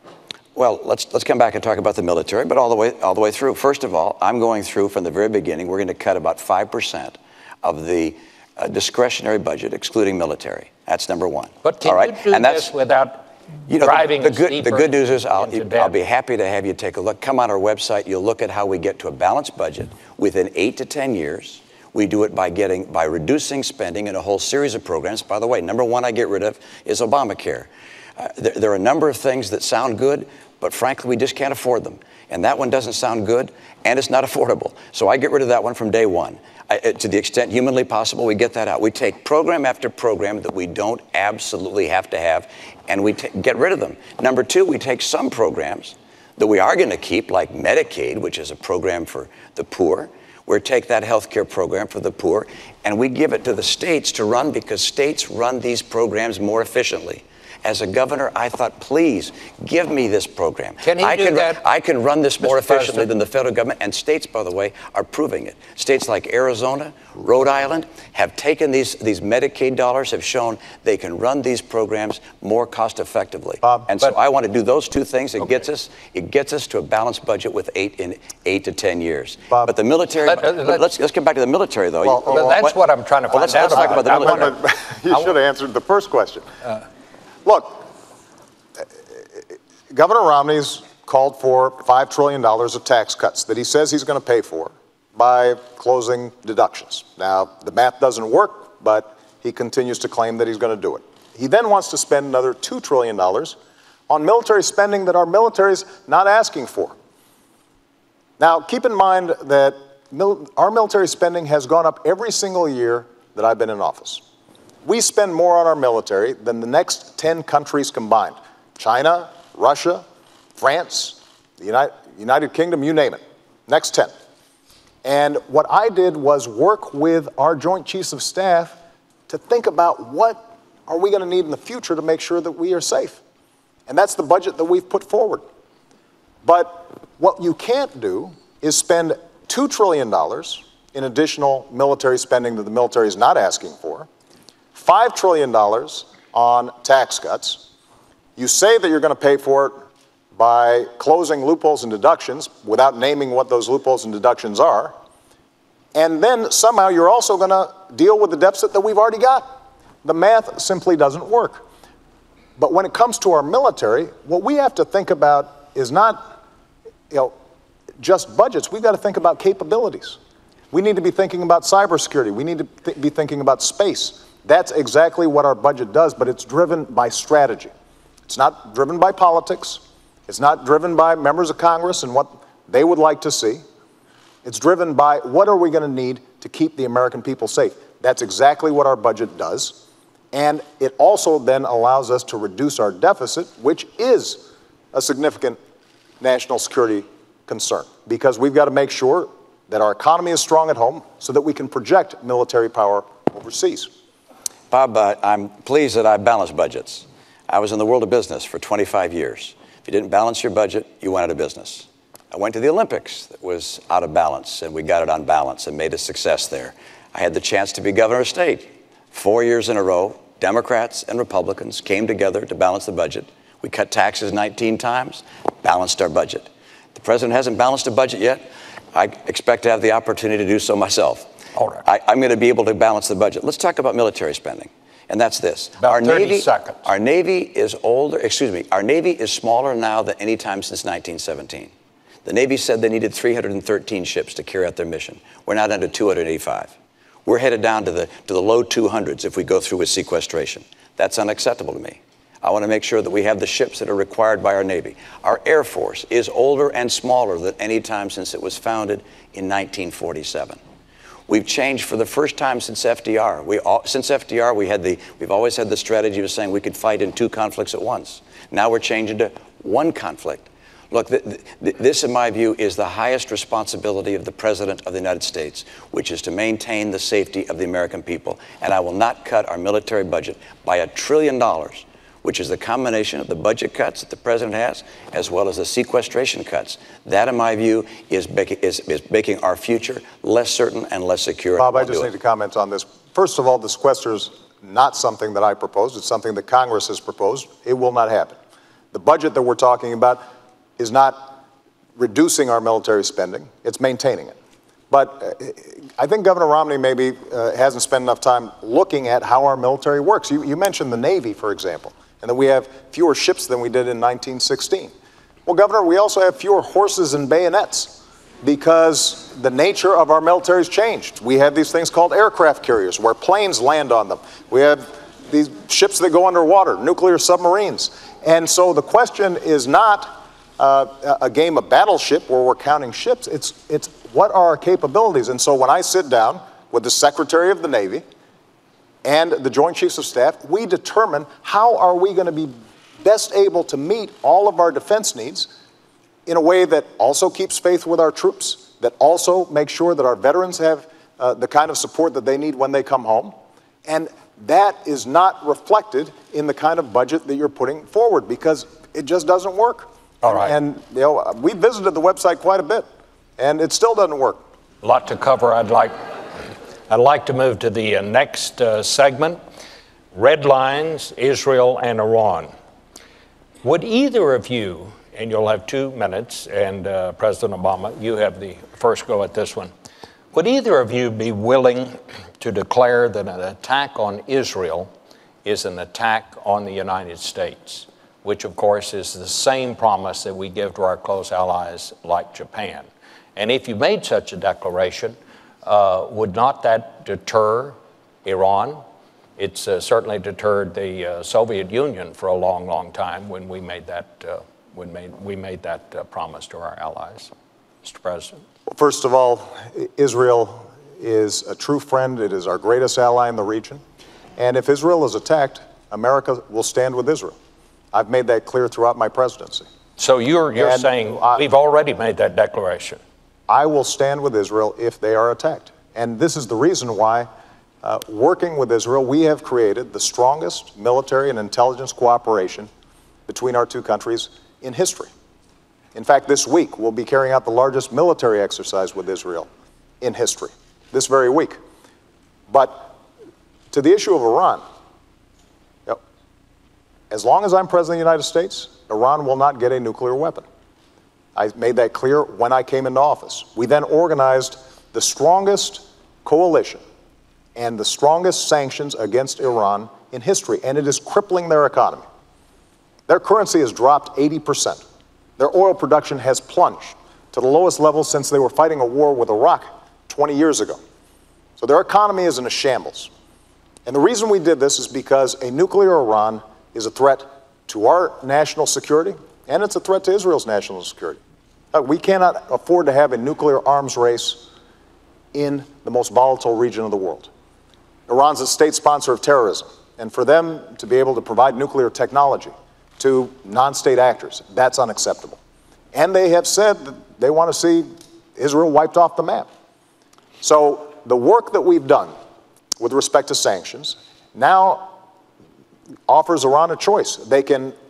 Well, let's let's come back and talk about the military, but all the way all the way through. First of all, I'm going through from the very beginning. We're going to cut about five percent of the uh, discretionary budget, excluding military. That's number one. But can all right? you do and that's this without you know, driving the, us good, the good news is I'll, I'll be happy to have you take a look. Come on our website. You'll look at how we get to a balanced budget within eight to 10 years. We do it by getting by reducing spending in a whole series of programs. By the way, number one I get rid of is Obamacare. Uh, there, there are a number of things that sound good, but frankly, we just can't afford them. And that one doesn't sound good, and it's not affordable. So I get rid of that one from day one. I, uh, to the extent humanly possible, we get that out. We take program after program that we don't absolutely have to have, and we get rid of them. Number two, we take some programs that we are going to keep, like Medicaid, which is a program for the poor. We take that health care program for the poor, and we give it to the states to run because states run these programs more efficiently. As a governor, I thought, please give me this program. Can he I do can, that? I can run this more Mr. efficiently President? than the federal government, and states, by the way, are proving it. States like Arizona, Rhode Island have taken these, these Medicaid dollars, have shown they can run these programs more cost effectively. Bob, and so I want to do those two things. It gets us it gets us to a balanced budget with eight in eight to ten years. Bob- but the military. Let, uh, let, let's let's get back to the military though. Well, You- well, that's what I'm trying to well, find let's, out let's talk about. about the I military. wanna- you should have answered the first question. Look, Governor Romney's called for $5 trillion of tax cuts that he says he's going to pay for by closing deductions. Now, the math doesn't work, but he continues to claim that he's going to do it. He then wants to spend another $2 trillion on military spending that our military's not asking for. Now, keep in mind that mil- our military spending has gone up every single year that I've been in office. We spend more on our military than the next 10 countries combined China, Russia, France, the United, Kingdom, you name it. Next 10. And what I did was work with our Joint Chiefs of Staff to think about what are we going to need in the future to make sure that we are safe. And that's the budget that we've put forward. But what you can't do is spend $2 trillion in additional military spending that the military is not asking for, $5 trillion on tax cuts. You say that you're going to pay for it by closing loopholes and deductions without naming what those loopholes and deductions are. And then somehow you're also going to deal with the deficit that we've already got. The math simply doesn't work. But when it comes to our military, what we have to think about is not, you know, just budgets. We've got to think about capabilities. We need to be thinking about cybersecurity. We need to th- be thinking about space. That's exactly what our budget does, but it's driven by strategy. It's not driven by politics. It's not driven by members of Congress and what they would like to see. It's driven by what are we going to need to keep the American people safe. That's exactly what our budget does. And it also then allows us to reduce our deficit, which is a significant national security concern, because we've got to make sure that our economy is strong at home so that we can project military power overseas. Bob, uh, I'm pleased that I balance budgets. I was in the world of business for 25 years. If you didn't balance your budget, you went out of business. I went to the Olympics that was out of balance, and we got it on balance and made a success there. I had the chance to be governor of state. Four years in a row, Democrats and Republicans came together to balance the budget. We cut taxes 19 times, balanced our budget. The president hasn't balanced a budget yet. I expect to have the opportunity to do so myself. All right. I, I'm going to be able to balance the budget. Let's talk about military spending. And that's this. About our 30 Navy, seconds. Our Navy is older, excuse me, our Navy is smaller now than any time since 1917. The Navy said they needed 313 ships to carry out their mission. We're now down to 285. We're headed down to the, to the low 200s if we go through with sequestration. That's unacceptable to me. I want to make sure that we have the ships that are required by our Navy. Our Air Force is older and smaller than any time since it was founded in 1947. We've changed for the first time since FDR. We all, since FDR, we had the, we've always had the strategy of saying we could fight in two conflicts at once. Now we're changing to one conflict. Look, th- th- this, in my view, is the highest responsibility of the President of the United States, which is to maintain the safety of the American people. And I will not cut our military budget by a trillion dollars, which is the combination of the budget cuts that the President has, as well as the sequestration cuts. That, in my view, is, making- is, is making our future less certain and less secure. Bob, I just need it. to comment on this. First of all, the sequester is not something that I proposed. It's something that Congress has proposed. It will not happen. The budget that we're talking about is not reducing our military spending, it's maintaining it. But uh, I think Governor Romney maybe uh, hasn't spent enough time looking at how our military works. You, you mentioned the Navy, for example, and that we have fewer ships than we did in 1916. Well, Governor, we also have fewer horses and bayonets because the nature of our military has changed. We have these things called aircraft carriers where planes land on them. We have these ships that go underwater, nuclear submarines. And so the question is not uh, a game of battleship where we're counting ships. It's, it's what are our capabilities? And so when I sit down with the Secretary of the Navy and the Joint Chiefs of Staff, we determine how are we going to be best able to meet all of our defense needs in a way that also keeps faith with our troops, that also makes sure that our veterans have uh, the kind of support that they need when they come home. And that is not reflected in the kind of budget that you're putting forward because it just doesn't work. All right. And, you know, we visited the website quite a bit, and it still doesn't work. A lot to cover. I'd like, I'd like to move to the uh, next uh, segment Red Lines, Israel, and Iran. Would either of you, and you'll have two minutes, and uh, President Obama, you have the first go at this one. Would either of you be willing to declare that an attack on Israel is an attack on the United States, which of course is the same promise that we give to our close allies like Japan? And if you made such a declaration, uh, would not that deter Iran? It's uh, certainly deterred the uh, Soviet Union for a long, long time when we made that, uh, when made, we made that uh, promise to our allies. Mr. President. Well, first of all, Israel is a true friend. It is our greatest ally in the region. And if Israel is attacked, America will stand with Israel. I've made that clear throughout my presidency. So you're, you're And saying I- we've already made that declaration. I will stand with Israel if they are attacked. And this is the reason why, uh, working with Israel, we have created the strongest military and intelligence cooperation between our two countries in history. In fact, this week, we'll be carrying out the largest military exercise with Israel in history, this very week. But to the issue of Iran, as long as I'm President of the United States, Iran will not get a nuclear weapon. I made that clear when I came into office. We then organized the strongest coalition and the strongest sanctions against Iran in history, and it is crippling their economy. Their currency has dropped 80%. Their oil production has plunged to the lowest level since they were fighting a war with Iraq 20 years ago. So their economy is in a shambles. And the reason we did this is because a nuclear Iran is a threat to our national security and it's a threat to Israel's national security. Uh, we cannot afford to have a nuclear arms race in the most volatile region of the world. Iran's a state sponsor of terrorism, and for them to be able to provide nuclear technology to non state actors, that's unacceptable. And they have said that they want to see Israel wiped off the map. So the work that we've done with respect to sanctions now offers Iran a choice. They can